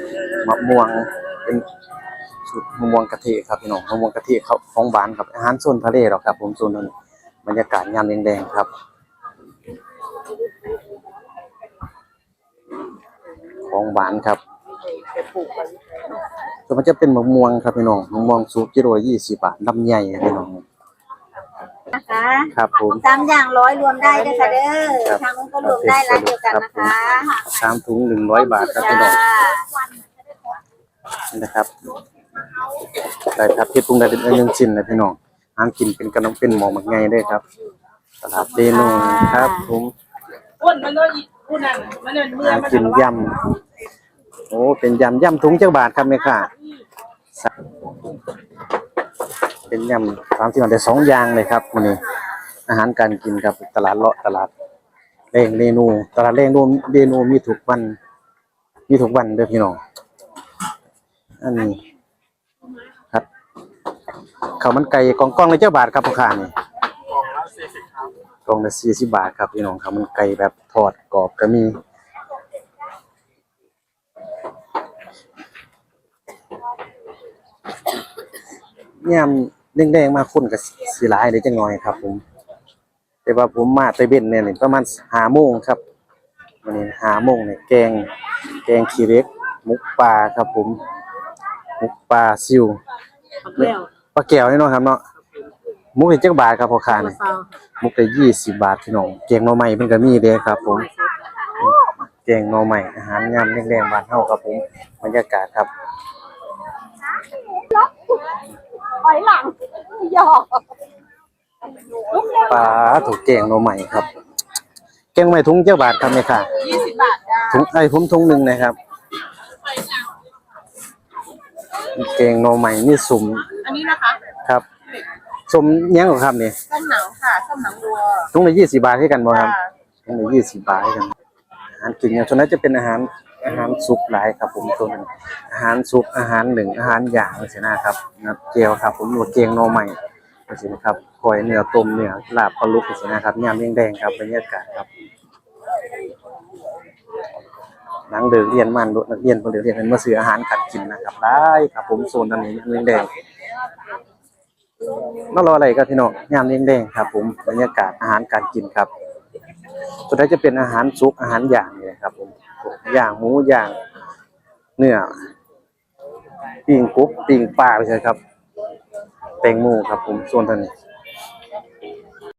มะม่วงเป็นสูตรมะม่วงกะทิครับพี่น้องมะม่วงกะทิครับของบานครับอาหารส่วนทะเลหรอกครับ ผมส่วนนั้นบรรยากาศยามแดงๆครับ ของหวานครับส่วนมันจะเป็นมะม่วงครับพี่น้องมะม่วงสุกกิโลยี่สิบบาทลำใหญ่พี่น้อง นะคะครับผมสามอย่างร้อยรวมได้ด้วยค่ะเด้ครัอบทางนู้นก็รวมได้ร้านเดียวกันนะคะสามถุงหนึ่งร้อยบาทครับจ้าพี่น้องนี่นะครับได้ครับที่ปรุงได้เป็นอันยังชิ้นนะพี่น้องห้ามกินเป็นกระนมเป็นหมอหมักไงด้วยครับตลาดเดนูครับผมอ้วนมันเลยอ้วนนั่นมันเดินเมื่อหามันกินยำโอ้เป็นยำยำถุงเจ้าบาทครับแม่ค่ะ เป็นยำสามสิบบาทแต่สองอย่างเลยครับวันนี้อาหารการกินครับตลาดเลาะตลาดเร่งเรนู ตลาดเร่งนูเรนูมีทุกวัน มีทุกวันเด้อพี่น้องอันนี้ครับข้าวมันไก่กล่องกล่องละเจ้าบาทครับพ่อค้านี่กล่องละสี่สิบบาทครับพี่น้องข้าวมันไก่แบบทอดกรอบก็มี ยามแดงๆมาคนก็สิหลายเลยจังหน่อยครับ ผม แต่ว่าผมมาแตะเบ็นเนี่ยนี่ประมาณห้าโมงครับวันนี้ห้าโมงเนี่ยแกงแกงขี้เหล็กหมุกปลาครับผมหมุกปลาซิวปลาแก้วนี่เนาะครับเนาะหมุกได้จักบาทครับพ่อค้านี่หมุกได้ยี่สิบบาทพี่น้องแกงหน่อไม้เพิ่นก็มีเด้ครับ ผมแกงหน่อไม้อาหารยามแดงๆบ้านเฮาครับผมบรรยากาศครับถ อยหลังหยอกปลาถูกแกงหน่อใหม่ครับ แกงใหม่ถุงเจ้าบาทครับแม่ค่ะยี่สิบบาทจ้าถุงไอ้ผมถุงหนึ่งนะครับ แกงหน่อใหม่นี่สุ่มอันนี้นะคะครับสุ่มยังเหรอครับนี่ส้มหนังค่ะส้มหนังวัวถุงละยี่สิบาทให้กันบ่ครับจ้าถุงละยี่สิบาทให้กันอาหารกินเนี่ยส่วนนั้นจะเป็นอาหาร อาหารซุปหลายครับผมส่วนนั้นอาหารซุปอาหารหนึ่งอาหารอย่างนี่สินะครับนะเจียวครับ ผมหนวดเจียงหน่ใหม่นี่สินะครับคก่อยเนื้อต้มเนื้อลาบปลาลุกจังซี่นะครับยามแดงครับบรรยากาศครับหนังเดินเรียนมันรถนักเรียนคนเดินเรียนเป็นมาซื้ออาหารการกินนะครับได้ครับ ผมโซนตอนนี้ยามแดงๆมารออะไรครับพี่น้องยามแดงครับ ผมบรรยากาศอาหารการกินครับสุดท้ายจะเป็นอาหารสุกอาหารอย่างนี่แหละครับผม อย่างหมูอย่างเนื้อปิ้งกุ๊บปิ้งปลาไปใช่ครับแตงโมครับผมโซนตอนนี้